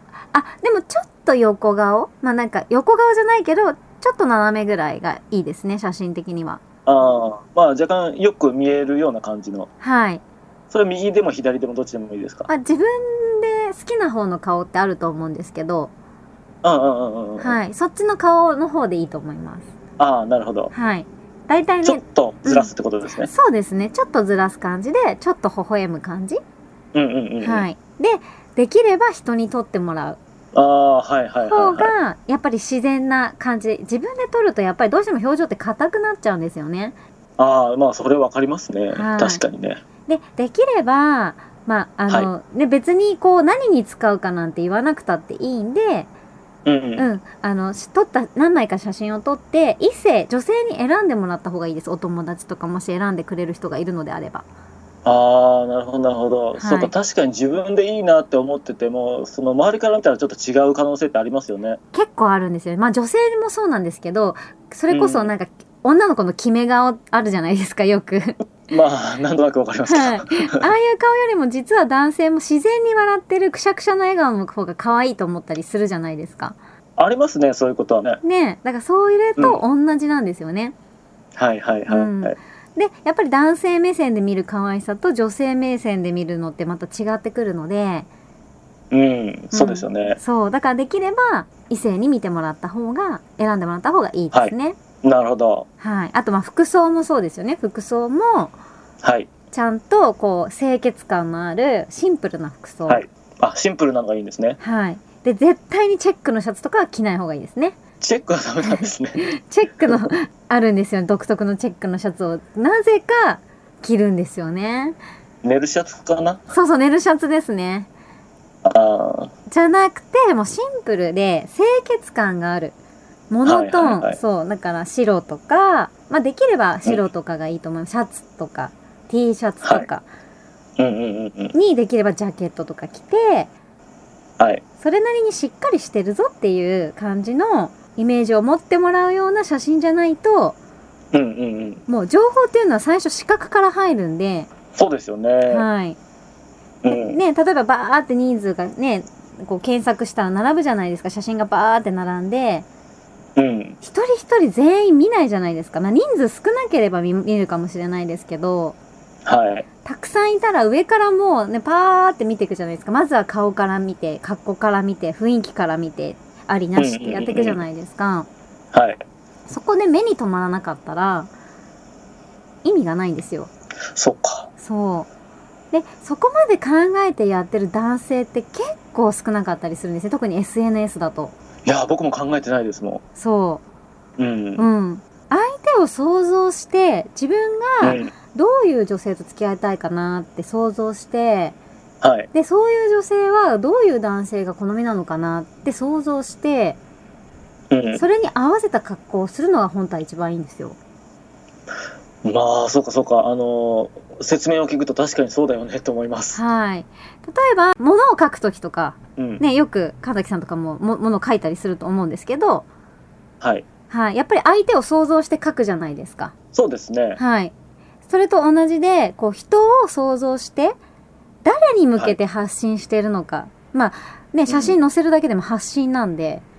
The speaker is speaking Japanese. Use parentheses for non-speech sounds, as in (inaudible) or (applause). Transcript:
あ、でもちょっと横顔、まあなんか横顔じゃないけど、ちょっと斜めぐらいがいいですね、写真的には。ああ、まあ若干よく見えるような感じの。はい、それ右でも左でもどっちでもいいですかまあ、自分で好きな方の顔ってあると思うんですけど、うんうんうんうんうん。はい、そっちの顔の方でいいと思います。ああ、なるほど。はい、大体ちょっね。とずらすってことですね。そうですね、ちょっとずらす感じで、ちょっと微笑む感じ。うんうんうんうん。。はいい、で、できれば人に撮ってもらう。ああ、はいはいはい、方はい。がやっぱり自然な感じで自分で撮るとやっぱりどうしても表情って硬くなっちゃうんですよね。ああ、まあそれわかりますね。はい確かにね。でできればまああの、ね、別にこう何に使うかなんて言わなくたっていいんで、うんう。うんん、あのし撮った何枚か写真を撮って異性女性に選んでもらった方がいいですお友達とかもし選んでくれる人がいるのであれば。ああ、なるほどなるほど。いそうか、確かに自分でいいなって思ってても、その周りから見たらちょっと違う可能性ってありますよね。結構あるんですよね。まあ女性もそうなんですけどそれこそなんか、女の子の決め顔あるじゃないですかよく。まあ、なんとなくわかりますけど。はい、ああいう顔よりも実は男性も自然に笑ってるくしゃくしゃの笑顔の方が可愛いと思ったりするじゃないですか。 (laughs) ありますね、そういうことはね。ねえだからそういう例と同じなんですよね。はいはいはい、うんはい。でやっぱり男性目線で見る可愛さと女性目線で見るのってまた違ってくるので、うん、そうですよね。そうだからできれば異性に見てもらった方が選んでもらった方がいいですね。なるほど。はい、あとまあ服装もそうですよね服装もはい。ちゃんとこう清潔感のあるシンプルな服装。はいあ、シンプルなのがいいんですね。はいで絶対にチェックのシャツとかは着ない方がいいですね。チェックはダメなんです (laughs) ね。チェックのあるんですよ独特のチェックのシャツをなぜか着るんですよね。寝るシャツかなそうそう寝るシャツですね。あじゃなくてもうシンプルで清潔感があるモノトーン、はいはいはいそうだから白とか、まあ、できれば白とかがいいと思います、シャツとか T シャツとかーうんうんうんうん。にできればジャケットとか着て、はい。それなりにしっかりしてるぞっていう感じのイメージを持ってもらうような写真じゃないとうんうんうん。もう情報っていうのは最初視覚から入るんで、そうですよね。はいうん。ね、例えばバーって人数がねこう検索したら並ぶじゃないですか写真がバーって並んで。うん。一人一人全員見ないじゃないですか、まあ、人数少なければ見見るかもしれないですけどはい。たくさんいたら上からもうねパーって見ていくじゃないですかまずは顔から見て格好から見て雰囲気から見てありなしってやっていくじゃないですかはい。そこで目に留まらなかったら意味がないんですよそっか。そうでそこまで考えてやってる男性って結構少なかったりするんですね特に SNS だといや、僕も考えてないですもそん。ううん。うん相手を想像して自分がうんどういう女性と付き合いたいかなって想像してはい。でそういう女性はどういう男性が好みなのかなって想像してうん。それに合わせた格好をするのが本当は一番いいんですよ。まあ、そうかそうか。あのー説明を聞くと確かにそうだよねと思います。はい例えば物を書く時とか、うん。ね、よく神崎さんとかもも物を書いたりすると思うんですけど、はい。はい、やっぱり相手を想像して書くじゃないですか。そうですね。はい、それと同じでこう人を想像して誰に向けて発信しているのか、まあね写真載せるだけでも発信なんで。